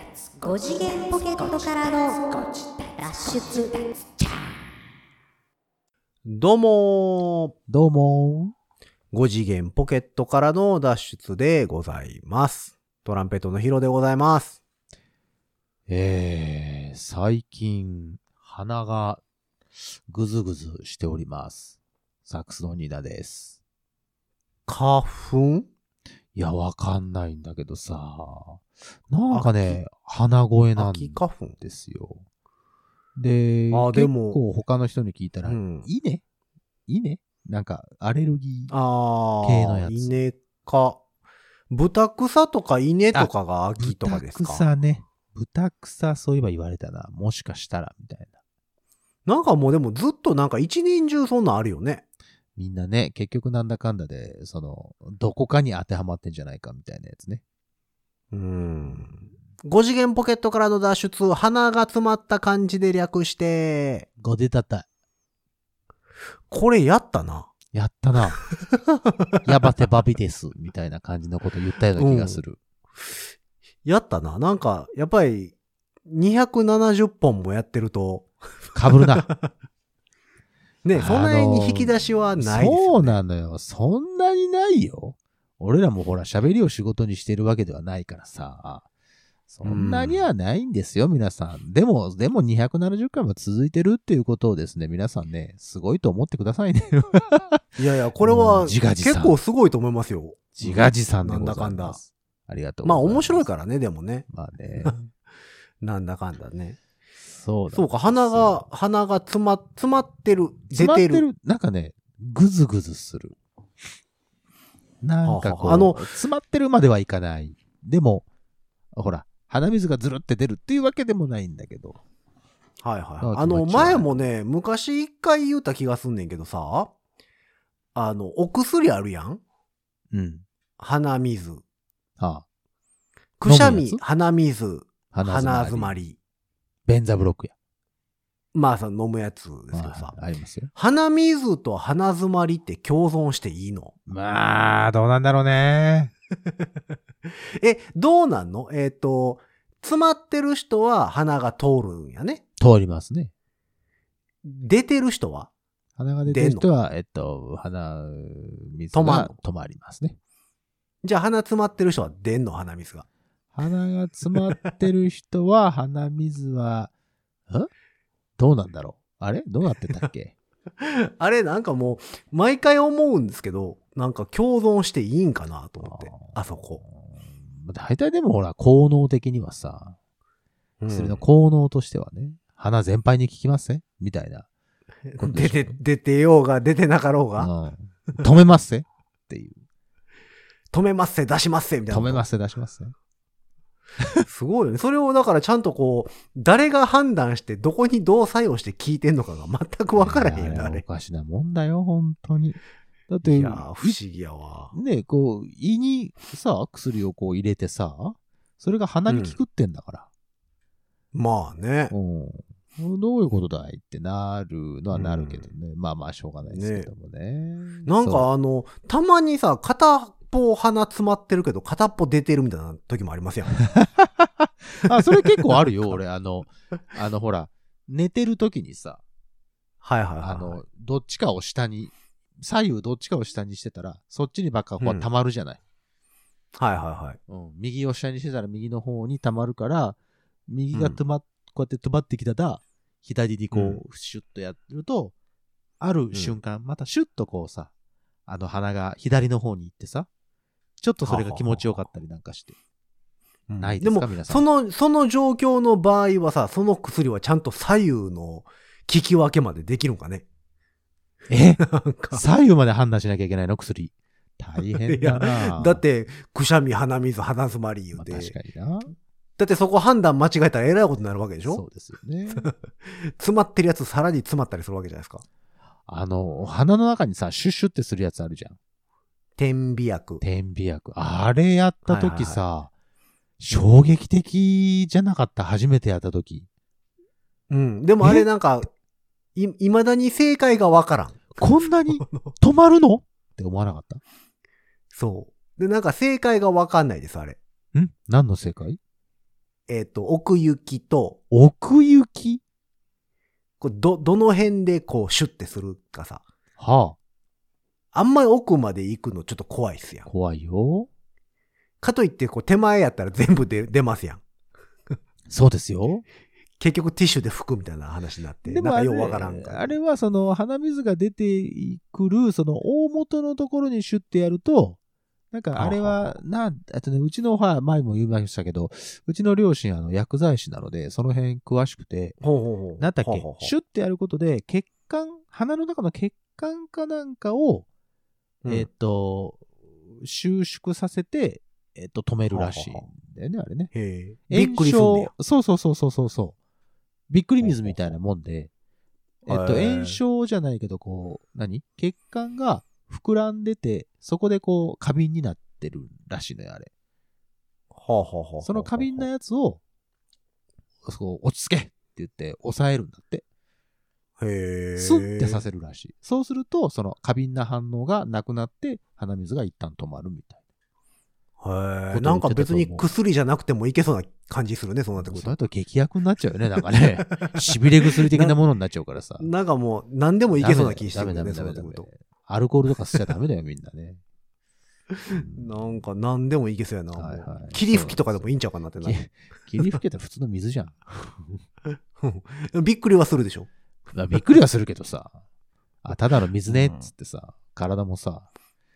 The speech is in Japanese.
5次元ポケットからの脱出どうもどうもー、5次元ポケットからの脱出でございます。トランペットのヒロでございます。えー、最近、鼻がぐずぐずしております。サックスのニーナです。花粉いや、わかんないんだけどさ、なんかね、鼻声なん秋花粉ですよ。で、あでも結構他の人に聞いたら、うんいいねいいねなんか、アレルギー。あ系のやつ稲か。豚草とか稲とかが秋とかです豚か草ね。豚草、そういえば言われたな。もしかしたら、みたいな。なんかもうでもずっとなんか一年中そんなんあるよね。みんなね、結局なんだかんだで、その、どこかに当てはまってんじゃないかみたいなやつね。うん。5次元ポケットからの脱出、鼻が詰まった感じで略して、ごでたた。これやったな。やったな。 やばてばびです。みたいな感じのこと言ったような気がする。やったな。なんか、やっぱり、270本もやってると、かぶるな。ね、あのーそんなに引き出しは ないですそうよ、ね。なのよ。そんなにないよ。俺らもほら、喋りを仕事にしてるわけではないからさ。そんなにはないんですよ、皆さん。でも、でも270回も続いてるっていうことをですね、皆さんね、すごいと思ってくださいね。いやいや、これは、うん自画自賛結構すごいと思いますよ。自画自賛でございます。なんだかんだありがとうまござあ、います。面白いからね、でもね。まあ ね。なんだかんだね。そうだ。そうか、鼻が、鼻が詰ま、詰まってる、出詰まっててる。る。なんかね、ぐずぐずする。なんかこはあう、はああの詰まってるまではいかない。でも、ほら、鼻水がずるって出るっていうわけでもないんだけど。はいはい。ああ気の、持ち悪い前もね、昔一回言った気がすんねんけどさ、あの、お薬あるやんうん。鼻水。はくしゃ飲むみや、つ鼻水、あ、鼻詰まり。り。ベンザブロックや。まあさ、飲むやつですけどはいはさい。ありますよ。鼻水と鼻詰まりって共存していいのまあ、どうなんだろうね。え、どうなんのえっ、と、詰まってる人は鼻が通るんやね。通りますね。出てる人は鼻が出てる人は、えっと、鼻水止まんがの止まりますね。じゃあ鼻詰まってる人は出んの鼻水が。鼻が詰まってる人は、 鼻水は、んどうなんだろうあれどうなってた っけあれなんかもう、毎回思うんですけど、なんか共存していいんかなと思って、あそこ。うん大体でもほら、効能的にはさ、うん薬の効能としてはね、鼻全般に効きますねみたいな。こと出でしょて、出てようが出てなかろうが、うん止めますせっていう。止めますせ、出しますせ、み たいな。止めますせ出しますせ すごいよね。それをだからちゃんとこう、誰が判断してどこにどう作用して聞いてんのかが全く分からへんよいね、やああれおれ。かしなもんだよ、本当に。だっいて、やー、不思議やわ。ねこう、胃にさ、薬をこう入れてさ、それが鼻に効くってんだから。まあね。うん。どういうことだいってなるのはなるけどね。まあまあ、しょうがないですけどもね。なんそう、かあの、たまにさ、片っぽ鼻詰まってるけど、片っぽ出てるみたいな時もあり ますやん。あ、それ結構あるよ、俺。あの、あの、ほら、寝てる時にさ、はいはいはい。あの、どっちかを下に、左右どっちかを下にしてたら、そっちにばっかこうんう溜まるじゃない。はいはいはい。うん。右を下にしてたら右の方に溜まるから、右が止まっ、こうやって止まってきたら、左にこうう、シュッとやると、ある瞬間、またシュッとこうさ、あの鼻が左の方に行ってさ、ちょっとそれが気持ちよかったりなんかして。うんないでですかも、皆さんその、その状況の場合はさ、その薬はちゃんと左右の聞き分けまでできるんかね。 なえんか。左右まで判断しなきゃいけないの薬。大変だ な。だっ、て、くしゃみ、鼻水、鼻詰まり言まうあ、て。確かにな。だってそこ判断間違えたらえらいことになるわけでしそょうですよね。詰まってるやつさらに詰まったりするわけじゃないですか。あの、鼻の中にさ、シュッシュってするやつあるじゃん。点鼻薬。点鼻薬。あれやった時さ、衝撃的じゃなかった初めてやった時。うん。でもあれなんか、い、未だに正解がわからん。こんなに止まるのって思わなかっそう。で、なんか正解がわかんないです、あれ。たん何の正解えっ、と、奥行きと、奥行きこうど、どの辺でこう、シュッてするかさ、はあんまり奥まで行くのちょっと怖いっすやあ、ん。怖いよ。かといって、こう、手前やったら全部で出ますやん。そうですよ。結局ティッシュで拭くみたいな話になって、なんあかれようわからんから。あれはその鼻水が出てくる、その大元のところにシュッてやると、なんかあれはあはあは、な、あとね、うちの母、前も言いましたけど、うちの両親、あの、薬剤師なので、その辺詳しくて、ほうほうほう。なんだっほうけほうほ、うシュッてやることで、血管、鼻の中の血管かなんかを、うんえっと、収縮させて、えっと、止めるらしいんだよね、あれね。へえ。び炎っくりすんねや症。そうそうそうそうそうそう。びっくり水みたいなもんで、えほっうほうと、へえ炎症じゃないけど、こう、何血管が膨らんでて、そこでこう、過敏になってるらしいのよ、あれ。はあ、はあはあはあその過敏なやつを、そう、落ち着けって言って、抑えるんだって。へえ。スンってさせるらしい。そうすると、その過敏な反応がなくなって、鼻水が一旦止まるみたいへえ。なんか別に薬じゃなくてもいけそうな感じするね、そうなってな。くるそとれだと劇薬になっちゃうよね、なんか ね。痺れ薬的なものになっちゃうからさ。なんかもう、何でもいけそうな気してくるダね、メそダうなメっダてくメるとダメ。アルコールとか吸っちゃダメだよ、みんなね。 なんか、何でもいけそうやな。はいはい霧吹きとかでもいいんちゃうかなってな。 霧吹けたら普通の水じゃん。 びっくりはするでしょ。まあびっくりはするけどさ。あ、ただの水ね、っつってさ、体もさ、